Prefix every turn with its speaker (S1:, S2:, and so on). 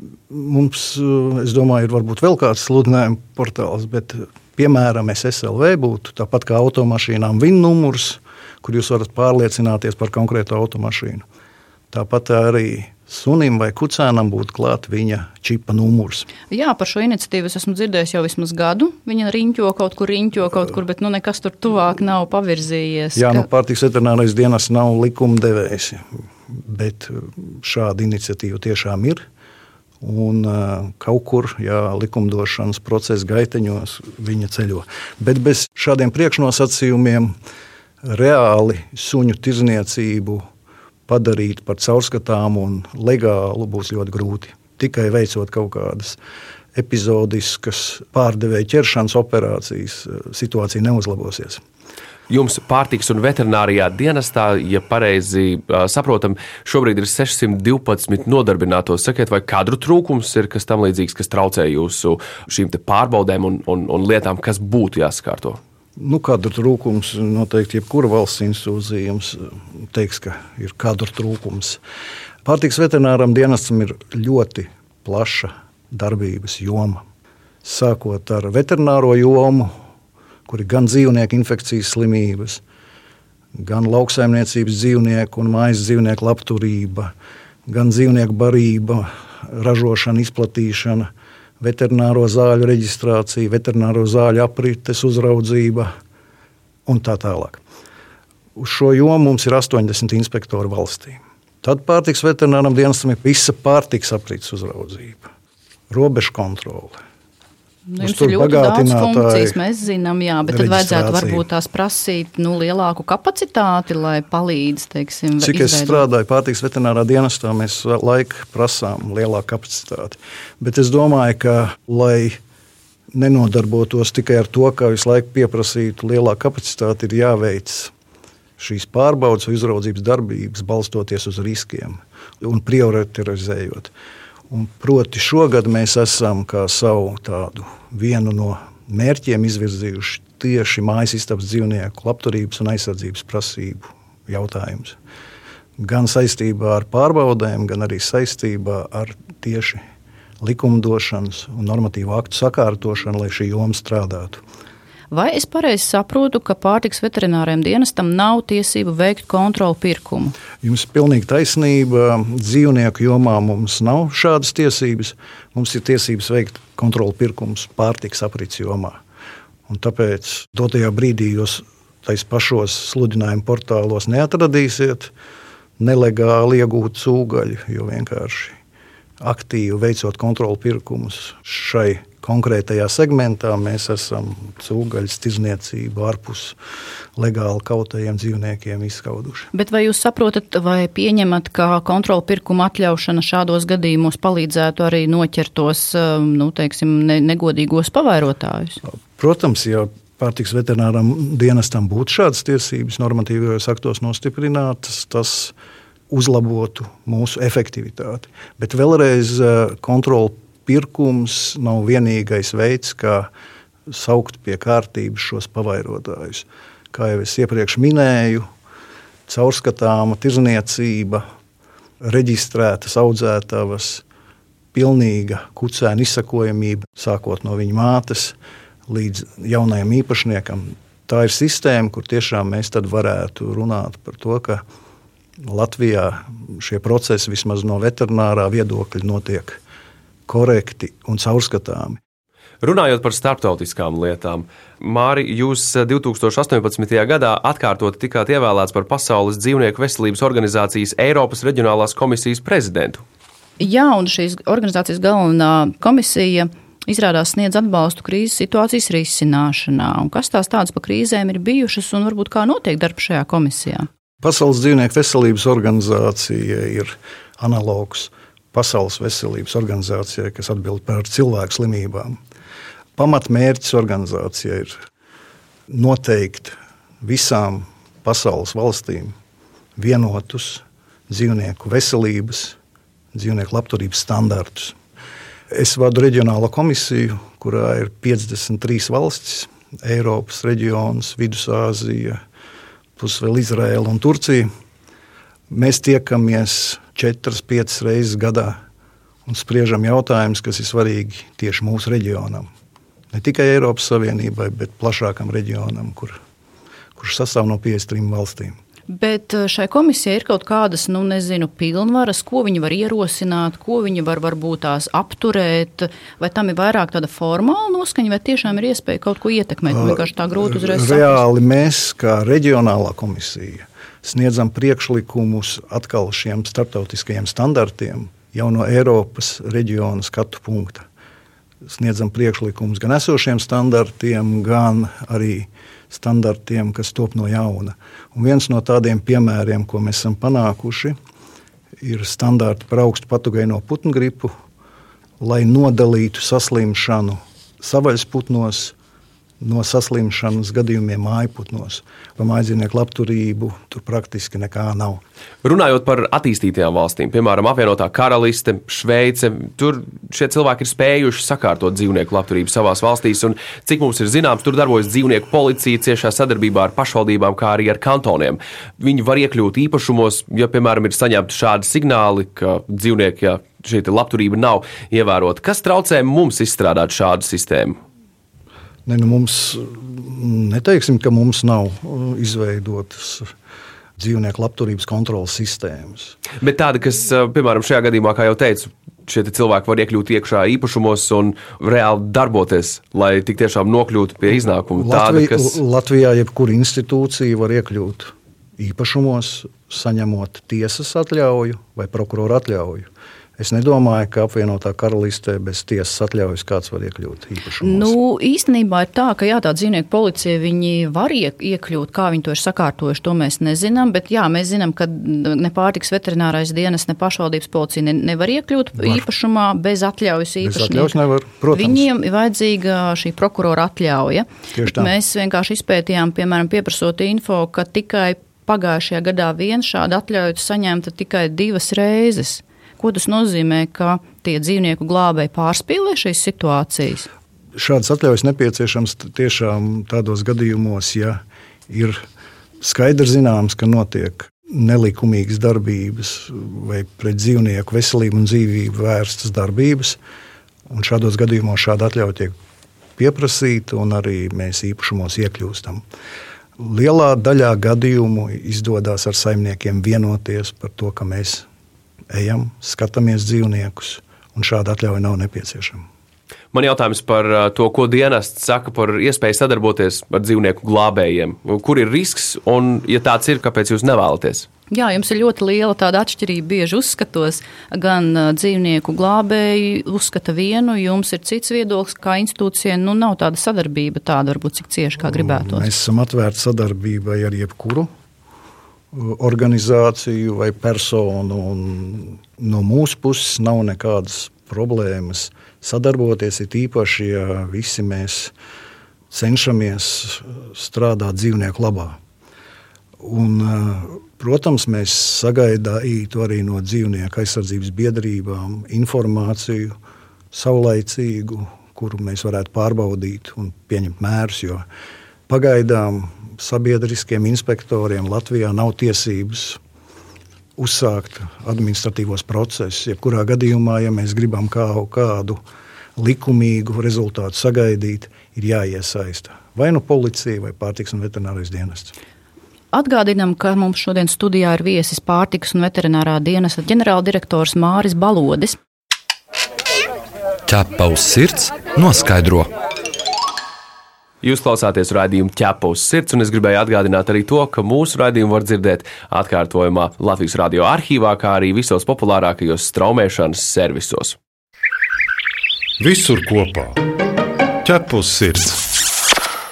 S1: Mums, eh, es domāju, ir varbūt vēl kāds sludinājuma portāls, bet piemēram SSLV būtu tāpat kā automašīnām VIN numurs, kur jūs varat pārliecināties par konkrētu automašīnu. Tāpat arī sunim vai kucēnam būtu klāts viņa čipa numurs.
S2: Jā, par šo iniciatīvu es esmu dzirdējis jau vismaz gadu. Viņa riņķo kaut kur, riņķo kaut kur, bet nu, nekas tur tuvāk nav pavirzījies.
S1: Jā, ka... nu, pārtiks veterinārais dienas nav likumdevējs bet uh, šāda iniciatīva tiešām ir. Un uh, kaut kur, jā, likumdošanas procesa gaiteņos viņa ceļo. Bet bez šādiem priekšnosacījumiem reāli suņu tirzniecību padarīt par caurskatāmu un legālu būs ļoti grūti. Tikai veicot kaut kādas epizodiskas pārdevēja ķeršanas operācijas, uh, situācija neuzlabosies.
S3: Jums pārtiks un veterinārijā dienestā, ja pareizi saprotam, šobrīd ir 612 nodarbināto. Sakiet, vai kadru trūkums ir kas tam līdzīgs, kas traucē jūsu šīm pārbaudēm un, un, un lietām, kas būtu jāsakārto?
S1: Nu, kadru trūkums noteikti jebkura valsts institūcija jums teiks, ka ir kadru trūkums. Pārtiks veterināram dienestam ir ļoti plaša darbības joma. Sākot ar veterināro jomu, kur ir gan dzīvnieku infekcijas slimības, gan lauksaimniecības dzīvnieku un mājas dzīvnieku labturība, gan dzīvnieku barība, ražošana, izplatīšana, veterināro zāļu reģistrācija, veterināro zāļu aprites uzraudzība un tā tālāk. Uz šo jomu mums ir 80 inspektori valstī. Tad pārtiks veterināram dienestam ir visa pārtiks aprits uzraudzība, robežu kontrole,
S2: Nu, jums ir ļoti daudz funkcijas, mēs zinām, jā, bet tad vajadzētu varbūt tās prasīt nu, lielāku kapacitāti, lai palīdz, teiksim,
S1: Cik izveidot. es strādāju pārtīks veterinārā dienestā, mēs laika prasām lielāku kapacitāti. Bet es domāju, ka, lai nenodarbotos tikai ar to, ka visu laiku pieprasītu lielāku kapacitāti, ir jāveic šīs pārbaudas vai uzraudzības darbības, balstoties uz riskiem un prioritizējot. Un proti, šogad mēs esam kā savu tādu vienu no mērķiem izvirzījuši tieši mājas istabas dzīvnieku labturības un aizsardzības prasību jautājumus. Gan saistībā ar pārbaudēm, gan arī saistībā ar tieši likumdošanas un normatīvu aktu sakārtošanu, lai šī joma strādātu.
S2: Vai es pareizi saprotu, ka pārtiks veterināriem dienestam nav tiesību veikt kontrolu pirkumu?
S1: Jums ir pilnīgi taisnība. Dzīvnieku jomā mums nav šādas tiesības. Mums ir tiesības veikt kontrolu pirkumus pārtiks aprits jomā. Un tāpēc dotajā brīdī jūs tais pašos sludinājumu portālos neatradīsiet nelegāli iegūtu cūgaļu, jo vienkārši aktīvi veicot kontrolu pirkumus šai konkrētajā segmentā mēs esam cūgaļas tirzniecību ārpus legāli kautajiem dzīvniekiem izskauduši.
S2: Bet vai jūs saprotat vai pieņemat, ka kontrola pirkuma atļaušana šādos gadījumos palīdzētu arī noķert tos um, nu, teiksim, ne, negodīgos pavairotājus?
S1: Protams, ja pārtiks veterināram dienestam būtu šādas tiesības normatīvajos aktos nostiprinātas, tas uzlabotu mūsu efektivitāti. Bet vēlreiz uh, kontrola pirkums nav vienīgais veids, kā saukt pie kārtības šos pavairotājus. Kā jau es iepriekš minēju, caurskatāma tirzniecība, reģistrētas audzētavas, pilnīga kucēna izsakojamība, sākot no viņa mātes līdz jaunajam īpašniekam. Tā ir sistēma, kur tiešām mēs varētu runāt par to, ka Latvijā šie procesi vismaz no veterinārā viedokļa notiek korekti un caurskatāmi.
S3: Runājot par starptautiskām lietām, Māri, jūs 2018. Eh, gadā atkārtot tikāt ievēlēts par Pasaules dzīvnieku veselības organizācijas Eiropas reģionālās komisijas prezidentu.
S2: Jā, un šīs organizācijas galvenā komisija izrādās sniedz atbalstu krīzes situācijas risināšanā. Un kas tās tādas pa krīzēm ir bijušas un varbūt kā notiek darbs šajā komisijā?
S1: Pasaules dzīvnieku veselības organizācija ir analogs Pasaules veselības organizācijai, kas atbild par cilvēku slimībām. Pamatmērķis organizācijai ir noteikt visām pasaules valstīm vienotus dzīvnieku veselības, dzīvnieku labturības standartus. Es vadu reģionālo komisiju, kurā ir 53 valstis, Eiropas reģions, Vidusāzija, plus vēl Izraela un Turcija. Mēs tiekamies četras, piecas reizes gadā un spriežam jautājumus, kas ir svarīgi tieši mūsu reģionam. Ne tikai Eiropas Savienībai, bet plašākam reģionam, kur, kurš sastāv no 53 valstīm.
S2: Bet eh, šai komisijai ir kaut kādas, nu, nezinu, pilnvaras, ko viņi var ierosināt, ko viņi var varbūt tās apturēt, vai tam ir vairāk tāda formāla noskaņa, vai tiešām ir iespēja kaut ko ietekmēt. Vienkārši tā grūti uzreiz.
S1: Reāli saprast. mēs, kā reģionālā komisija, sniedzam priekšlikumus atkal šiem starptautiskajiem standartiem jau no Eiropas reģiona skatu punkta. Sniedzam priekšlikumus gan esošiem standartiem, gan arī standartiem, kas top no jauna. Un viens no tādiem piemēriem, ko mēs esam panākuši, ir standarti par augstu patogēno putnu gripu, lai nodalītu saslimšanu savaļas putnos no saslimšanas gadījumiem mājputnos. Par mājdzīvnieku labturību tur praktiski nekā nav.
S3: Runājot par attīstītajām valstīm, piemēram, apvienotā karaliste, Šveice, tur šie cilvēki ir spējuši sakārtot dzīvnieku labturību savās valstīs. Cik mums ir zināms, tur darbojas dzīvnieku policija ciešā sadarbībā ar pašvaldībām, kā arī ar kantoniem. Viņi var iekļūt īpašumos, ja, piemēram, ir saņemti šādi signāli, ka dzīvnieki, ja šī labturība nav ievērota. Kas traucē mums izstrādāt šādu sistēmu?
S1: Ne, nu mums, neteiksim, ka mums nav uh, izveidotas dzīvnieku labturības kontrolas sistēmas.
S3: Bet tāda, kas, uh, piemēram, šajā gadījumā, kā jau teicu, šie cilvēki var iekļūt iekšā īpašumos un reāli darboties, lai tik tiešām nokļūtu pie iznākuma.
S1: Latvijā, tāda, kas... Latvijā jebkura institūcija var iekļūt īpašumos, saņemot tiesas atļauju vai prokuroru atļauju. Es nedomāju, ka apvienotā karalistē bez tiesas atļaujas kāds var iekļūt īpašumos.
S2: Nu, īstenībā ir tā, ka jā, tā dzīvnieku policija var iekļūt, kā viņi to ir sakārtojuši, to mēs nezinām. Bet jā, mēs zinām, ka ne pārtiks veterinārais dienas, ne pašvaldības policija ne, nevar iekļūt var. īpašumā bez atļaujas
S1: īpašnieka.
S2: Viņiem ir vajadzīga šī prokurora atļauja. Mēs vienkārši izpētījām, piemēram, pieprasot info, ka tikai pagājušajā gadā vien šāda atļauja saņemta tikai divas reizes. Ko tas nozīmē, ka tie dzīvnieku glābēji pārspīlē šīs situācijas?
S1: Šādas atļaujas nepieciešams tiešām tādos gadījumos, ja ir skaidrs zināms, ka notiek nelikumīgas darbības vai pret dzīvnieku veselību un dzīvību vērstas darbības. Un šādos gadījumos šāda atļauja tiek pieprasīta, un arī mēs īpašumos iekļūstam. Lielā daļā gadījumu izdodas ar saimniekiem vienoties par to, ka mēs ejam, skatāmies dzīvniekus, un šāda atļauja nav nepieciešama.
S3: Man jautājums par uh, to, ko dienests saka par iespēju sadarboties ar dzīvnieku glābējiem. Kur ir risks, un, ja tāds ir, kāpēc jūs nevēlaties?
S2: Jā, jums ir ļoti liela tāda atšķirība. Bieži uzskatos, gan uh, dzīvnieku glābēji uzskata vienu, jums ir cits viedoklis, kā institūcijai. Nu, nav tāda sadarbība tāda, varbūt cik cieši kā gribētu.
S1: Mēs esam atvērti sadarbībai ar jebkuru organizāciju vai personu. No mūsu puses nav nekādas problēmas sadarboties, it īpaši, ja visi mēs cenšamies strādāt dzīvnieku labā. Un, protams, mēs sagaidām arī no dzīvnieku aizsardzības biedrībām informāciju, saulaicīgu, kuru mēs varētu pārbaudīt un pieņemt mērus. Pagaidām sabiedriskiem inspektoriem Latvijā nav tiesības uzsākt administratīvos procesus. Jebkurā gadījumā, ja mēs gribam kaut kādu likumīgu rezultātu sagaidīt, ir jāiesaista vai nu policija, vai pārtiks un veterinārais dienests.
S2: Atgādinām, ka mums šodien studijā ir viesis pārtikas un veterinārā dienesta ģenerāldirektors Māris Balodis.
S4: Ķepa uz sirds noskaidro.
S3: Jūs klausāties raidījumu ķepa uz sirds, un es gribēju atgādināt arī to, ka mūsu raidījumu var dzirdēt atkārtojumā Latvijas radio arhīvā, kā arī visos populārākajos straumēšanas servisos.
S5: Visur kopā - ķepa uz sirds!